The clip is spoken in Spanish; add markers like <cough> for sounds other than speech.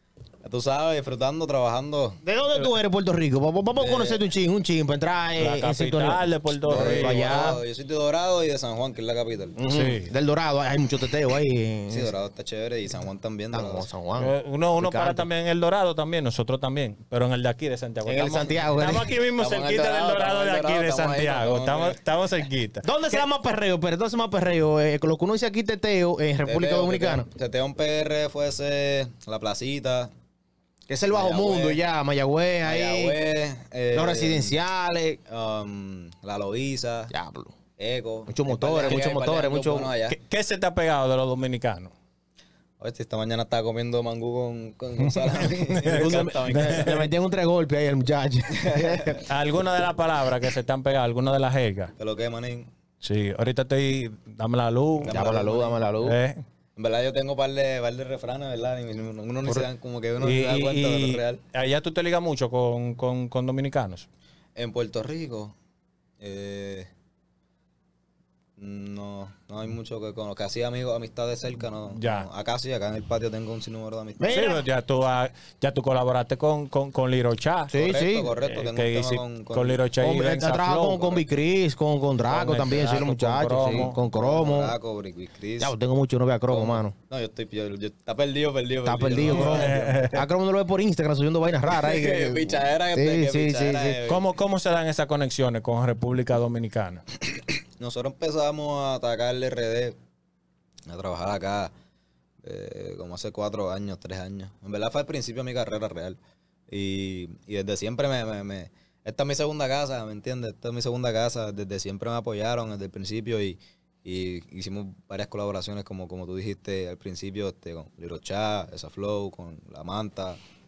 Ya tú sabes, disfrutando, trabajando. ¿De dónde tú eres, Puerto Rico? Vamos, vamos a conocerte un chin, un chin, para entrar La en sintonía. capital de Puerto Rico. allá. Dorado. Yo soy de Dorado y de San Juan, que es la capital. Sí. Del Dorado, hay mucho teteo ahí. Sí, Dorado está chévere y San Juan también. San. Juan, San Juan. Eh, Uno, uno para también en el Dorado también, nosotros también, pero en el de aquí de Santiago. En el Santiago, Estamos ¿eh? aquí mismo cerquita del Dorado, de aquí de Santiago. estamos cerquita. <laughs> ¿Dónde se llama perreo? Pero ¿dónde se llama perreo? Eh, con lo que uno dice aquí teteo en República Teteo, Dominicana. Teteo, Teteo en PR fuese la placita, es el bajo Mayagüez. mundo ya, Mayagüez ahí. Eh, Los residenciales. um, la Loíza, Diablo. Eco. Muchos motores, muchos motores, amigos mucho- buenos allá. ¿Qué, qué se te ha pegado de los dominicanos? Oye, esta mañana estaba comiendo mangú con, con, <laughs> <laughs> encanta. Le metían un tres golpes ahí al muchacho. <laughs> ¿Alguna de las palabras que se te han pegado? ¿Alguna de las jergas? Te lo que, manín. Sí, ahorita estoy, dame la luz. Dame la luz, dame la luz. Eh, En verdad yo tengo un par de, par de refranes, ¿verdad? Y uno ni se da, como que uno y, se da cuenta de lo real. allá tú te ligas mucho con, con, con dominicanos. En Puerto Rico, eh, no, no hay mucho que conozca. Así amigos, amistades cerca, no. Ya. no. Acá sí, acá en el patio tengo un sinnúmero de amistades. Sí, Mira. pero ya tú, ya tú colaboraste con, con, con Lirocha. Sí, correcto, sí. correcto. Eh, Tengo que un hice tema con, con, con Lirocha y Con- con, con Big Chris, con, con Draco Con también, sí, Draco, los con muchachos, sí, Cromo. con Cromo. Draco, Brick, Brick Chris. Ya, tengo mucho novia a Cromo, mano. No, yo estoy yo, yo- está perdido, perdido. Está perdido, Cromo. A <laughs> Cromo no lo ve por Instagram subiendo vainas raras. ahí, <laughs> que- Pichadera que Sí, sí, sí, sí. ¿Cómo, ¿Cómo se dan esas conexiones con República Dominicana? <coughs> Nosotros empezamos a atacar el RD, a trabajar acá, eh, como hace cuatro años, tres años. En verdad fue al principio de mi carrera real. Y, y desde siempre me, me- me- Esta es mi segunda casa, ¿me entiendes? Esta es mi segunda casa. Desde siempre me apoyaron desde el principio y, y hicimos varias colaboraciones, como, como tú dijiste al principio, este, con Little Cha, Esa Flow, con La Manta,